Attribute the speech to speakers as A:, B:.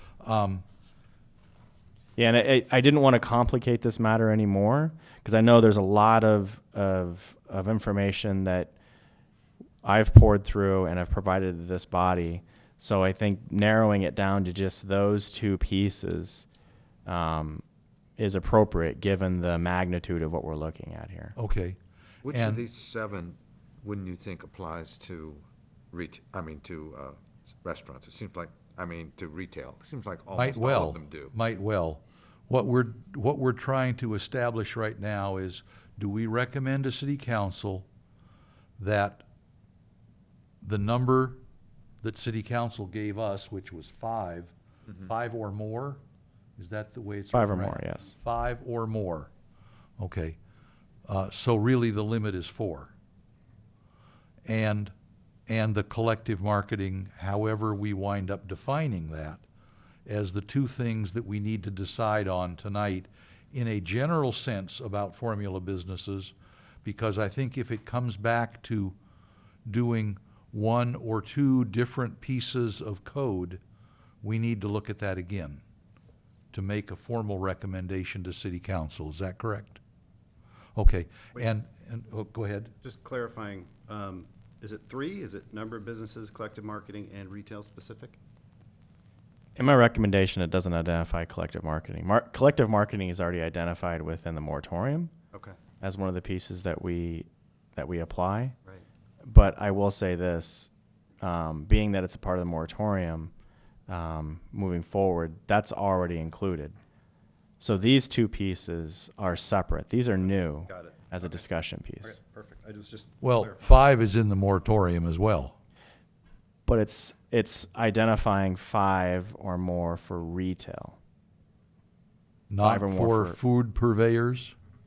A: Yeah, and I, I didn't want to complicate this matter anymore because I know there's a lot of, of, of information that I've poured through and I've provided to this body. So I think narrowing it down to just those two pieces um, is appropriate given the magnitude of what we're looking at here.
B: Okay.
C: Which
B: And-
C: of these seven wouldn't you think applies to ret, I mean, to uh, restaurants? It seems like, I mean, to retail. It seems like
B: Might
C: almost all
B: well.
C: of them do.
B: Might well. What we're, what we're trying to establish right now is, do we recommend to city council that the number that city council gave us, which was five,
C: Mm-hmm.
B: five or more? Is that the way it's?
A: Five or
B: written,
A: more,
B: right?
A: yes.
B: Five or more. Okay. Uh, so really the limit is four. And, and the collective marketing, however we wind up defining that, as the two things that we need to decide on tonight in a general sense about formula businesses, because I think if it comes back to doing one or two different pieces of code, we need to look at that again to make a formal recommendation to city council. Is that correct? Okay, and, and, oh, go ahead.
D: Just clarifying, um, is it three? Is it number of businesses, collective marketing, and retail specific?
A: In my recommendation, it doesn't identify collective marketing. Mar- collective marketing is already identified within the moratorium
D: Okay,
A: as one of the pieces that we, that we apply.
D: right.
A: But I will say this, um, being that it's a part of the moratorium, um, moving forward, that's already included. So these two pieces are separate. These are new
D: Got it.
A: as a discussion piece.
D: Okay, perfect. I was just.
B: Well,
D: clarifying.
B: five is in the moratorium as well.
A: But it's it's identifying five or more for retail.
B: Not
A: Five or more
B: for
A: for-
B: food purveyors?